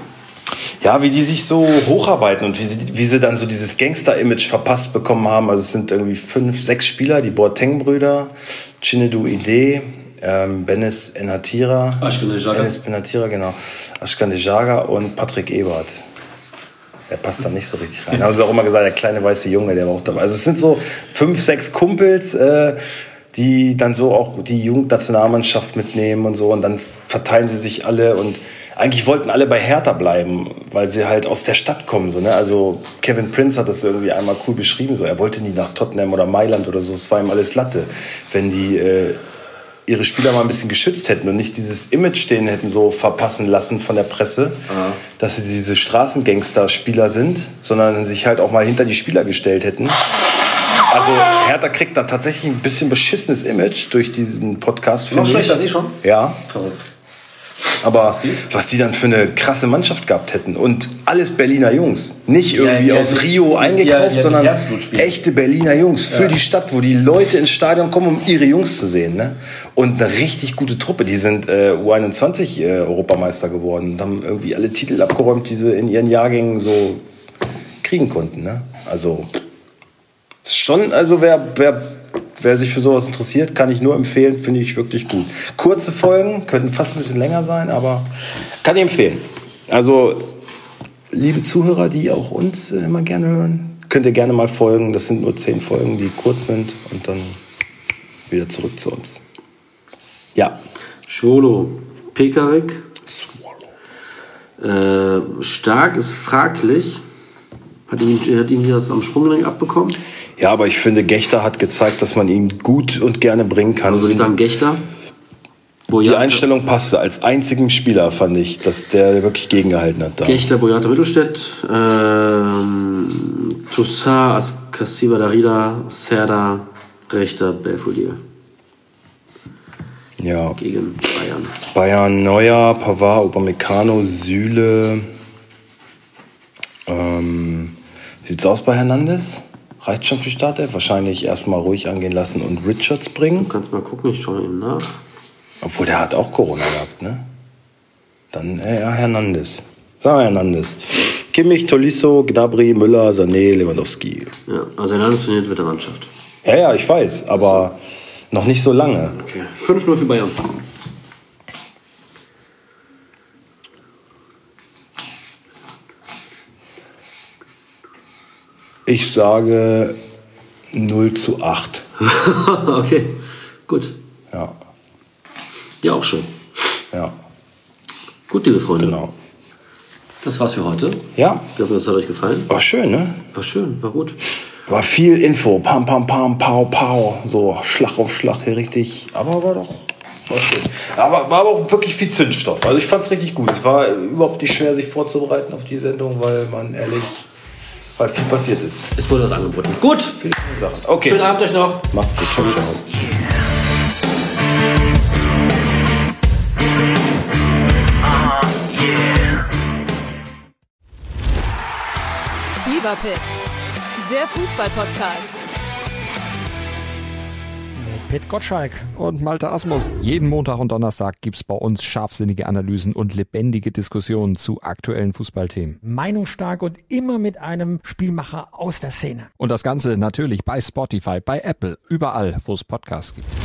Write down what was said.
Ja, wie die sich so hocharbeiten und wie sie, wie sie dann so dieses Gangster-Image verpasst bekommen haben. Also es sind irgendwie fünf, sechs Spieler, die Boateng-Brüder, Chinedu Ide, ähm, Benes Enatira. Ashkan Dejaga. Benes Enatira, genau. Ashkan Dejaga und Patrick Ebert. Der passt da nicht so richtig rein. Haben sie auch immer gesagt, der kleine weiße Junge, der war auch dabei. Also es sind so fünf, sechs Kumpels, äh, die dann so auch die Jugendnationalmannschaft mitnehmen und so. Und dann verteilen sie sich alle und eigentlich wollten alle bei Hertha bleiben, weil sie halt aus der Stadt kommen. So, ne? Also Kevin Prince hat das irgendwie einmal cool beschrieben. So. Er wollte nie nach Tottenham oder Mailand oder so. Es war ihm alles Latte. Wenn die äh, ihre Spieler mal ein bisschen geschützt hätten und nicht dieses Image denen hätten so verpassen lassen von der Presse, dass sie diese Straßengangster-Spieler sind, sondern sich halt auch mal hinter die Spieler gestellt hätten. Also Hertha kriegt da tatsächlich ein bisschen beschissenes Image durch diesen Podcast, Noch ich. schlechter eh schon? Ja, Verrückt. Aber was die dann für eine krasse Mannschaft gehabt hätten. Und alles Berliner Jungs. Nicht irgendwie die aus halt mit- Rio eingekauft, mit sondern echte Berliner Jungs für die Stadt, wo die Leute ins Stadion kommen, um ihre Jungs zu sehen. Ne? Und eine richtig gute Truppe. Die sind äh, U21 äh, Europameister geworden und haben irgendwie alle Titel abgeräumt, die sie in ihren Jahrgängen so kriegen konnten. Ne? Also ist schon, also wer, wer, wer sich für sowas interessiert, kann ich nur empfehlen, finde ich wirklich gut. Kurze Folgen, könnten fast ein bisschen länger sein, aber kann ich empfehlen. Also, liebe Zuhörer, die auch uns äh, immer gerne hören, könnt ihr gerne mal folgen. Das sind nur zehn Folgen, die kurz sind und dann wieder zurück zu uns. Ja. Schwolo, Pekarik. Äh, stark ist fraglich. Hat ihm, hat ihm das am Sprunggelenk abbekommen? Ja, aber ich finde, Gechter hat gezeigt, dass man ihn gut und gerne bringen kann. Also würde ich sagen Gechter. die Boyata, Einstellung passte. Als einzigen Spieler fand ich, dass der wirklich gegengehalten hat. Da. Gechter, Boyata Mittelstädt. Ähm, Toussaint, Askasiba Darida, Serda, Rechter, Belfodil. Ja. Gegen Bayern. Bayern, Neuer, Pavard, Upamecano, Süle. Ähm, sieht's aus bei Hernandez? Reicht schon für Startelf? Wahrscheinlich erstmal ruhig angehen lassen und Richards bringen. Du kannst mal gucken, ich schaue ihm nach. Obwohl der hat auch Corona gehabt, ne? Dann äh, ja, Hernandez. Sagen wir Hernandez. Kimmich, Tolisso, Gnabry, Müller, Sané, Lewandowski. Ja, also Hernandez trainiert mit der Mannschaft. Ja, ja, ich weiß, aber noch nicht so lange. Okay. 5-0 für Bayern. Ich sage 0 zu 8. okay, gut. Ja, Ja, auch schön. ja, Gut, liebe Freunde. genau. Das war's für heute. Ja, Ich hoffe, das hat euch gefallen. war schön, ne? War schön, war gut. War viel Info. Pam, pam, pam, pow, pow. So Schlag auf Schlag hier richtig. Aber war doch. War schön. Aber war aber auch wirklich viel Zündstoff. Also ich fand's richtig gut. Es war überhaupt nicht schwer, sich vorzubereiten auf die Sendung, weil man ehrlich, weil viel passiert ist. Es wurde was angeboten. Gut. Viele Sachen. Okay. Schönen Abend euch noch. Macht's gut. Ciao, ciao. Fever Pitch, der Fußballpodcast. Pit Gottschalk. Und Malte Asmus. Jeden Montag und Donnerstag gibt's bei uns scharfsinnige Analysen und lebendige Diskussionen zu aktuellen Fußballthemen. Meinungsstark und immer mit einem Spielmacher aus der Szene. Und das Ganze natürlich bei Spotify, bei Apple, überall, wo es Podcasts gibt.